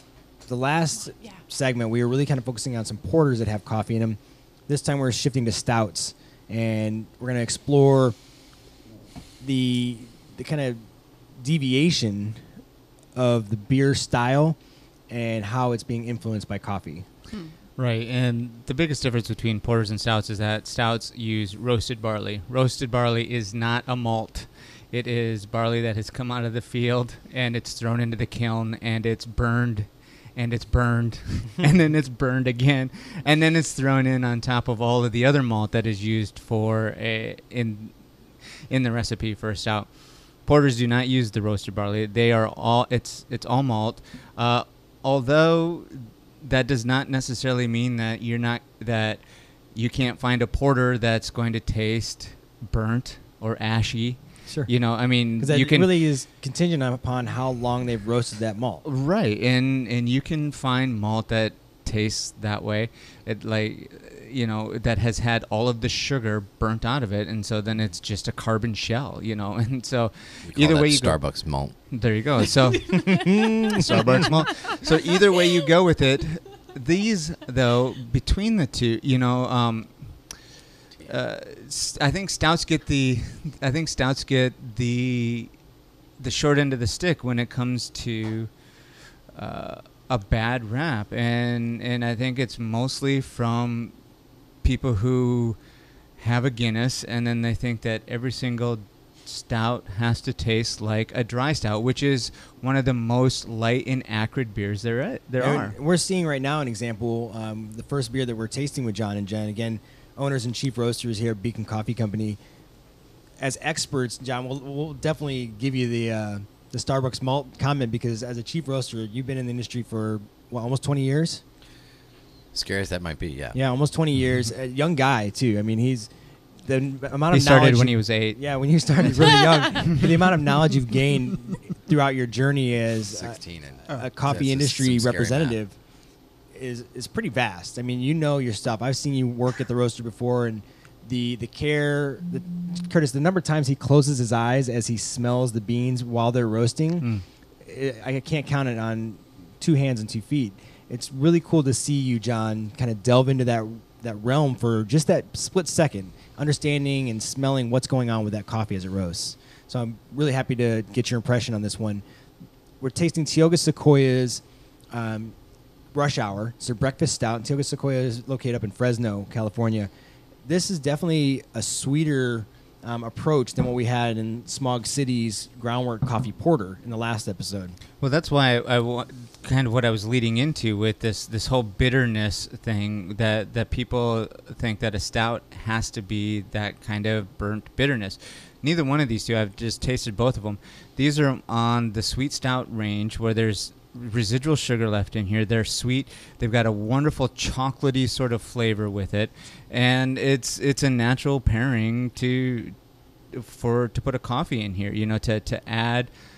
The last Yeah. segment, we were really kind of focusing on some porters that have coffee in them. This time, we're shifting to stouts, and we're going to explore the the kind of deviation of the beer style and how it's being influenced by coffee. Hmm. Right, and the biggest difference between porters and stouts is that stouts use roasted barley. Roasted barley is not a malt. It is barley that has come out of the field and it's thrown into the kiln and it's burned and it's burned and then it's burned again and then it's thrown in on top of all of the other malt that is used for a in in the recipe for a stout. Porters do not use the roasted barley. They are all it's it's all malt. Uh, although that does not necessarily mean that you're not that you can't find a porter that's going to taste burnt or ashy. Sure. You know, I mean, Because that you can really is contingent upon how long they've roasted that malt. right, and and you can find malt that tastes that way. It like you know that has had all of the sugar burnt out of it, and so then it's just a carbon shell. You know, and so either way you go, Starbucks malt. there you go. So Starbucks malt. So either way you go with it, these though between the two, you know, um, uh, I think stouts get the, I think stouts get the, the short end of the stick when it comes to uh, a bad rap, and and I think it's mostly from people who have a Guinness and then they think that every single stout has to taste like a dry stout, which is one of the most light and acrid beers there i- there And are. We're seeing right now an example. Um, the first beer that we're tasting with John and Jen, again, owners and chief roasters here at Beacon Coffee Company. As experts, John, we'll, we'll definitely give you the uh, the Starbucks malt comment because as a chief roaster, you've been in the industry for what, almost 20 years. Scary as that might be, yeah. Yeah, almost 20 mm-hmm. years. A young guy too. I mean, he's the amount of He of started knowledge when you- he was eight. Yeah, when you started really young, the amount of knowledge you've gained throughout your journey as 16 and a coffee industry some scary representative is is pretty vast. I mean, you know your stuff. I've seen you work at the roaster before, and the the care, the, Curtis, the number of times he closes his eyes as he smells the beans while they're roasting, Mm. I can't count it on two hands and two feet. It's really cool to see you, John, kind of delve into that that realm for just that split second, understanding and smelling what's going on with that coffee as it roasts. So I'm really happy to get your impression on this one. We're tasting Tioga Sequoia's um, Rush Hour. It's their breakfast stout. Tioga Sequoia is located up in Fresno, California. This is definitely a sweeter um, approach than what we had in Smog City's Groundwork Coffee Porter in the last episode. Well, that's why I, I kind of what I was leading into with this this whole bitterness thing that that people think that a stout has to be that kind of burnt bitterness. Neither one of these two. I've just tasted both of them. These are on the sweet stout range where there's residual sugar left in here. They're sweet. They've got a wonderful chocolatey sort of flavor with it, and it's it's a natural pairing to for to put a coffee in here. You know, to to add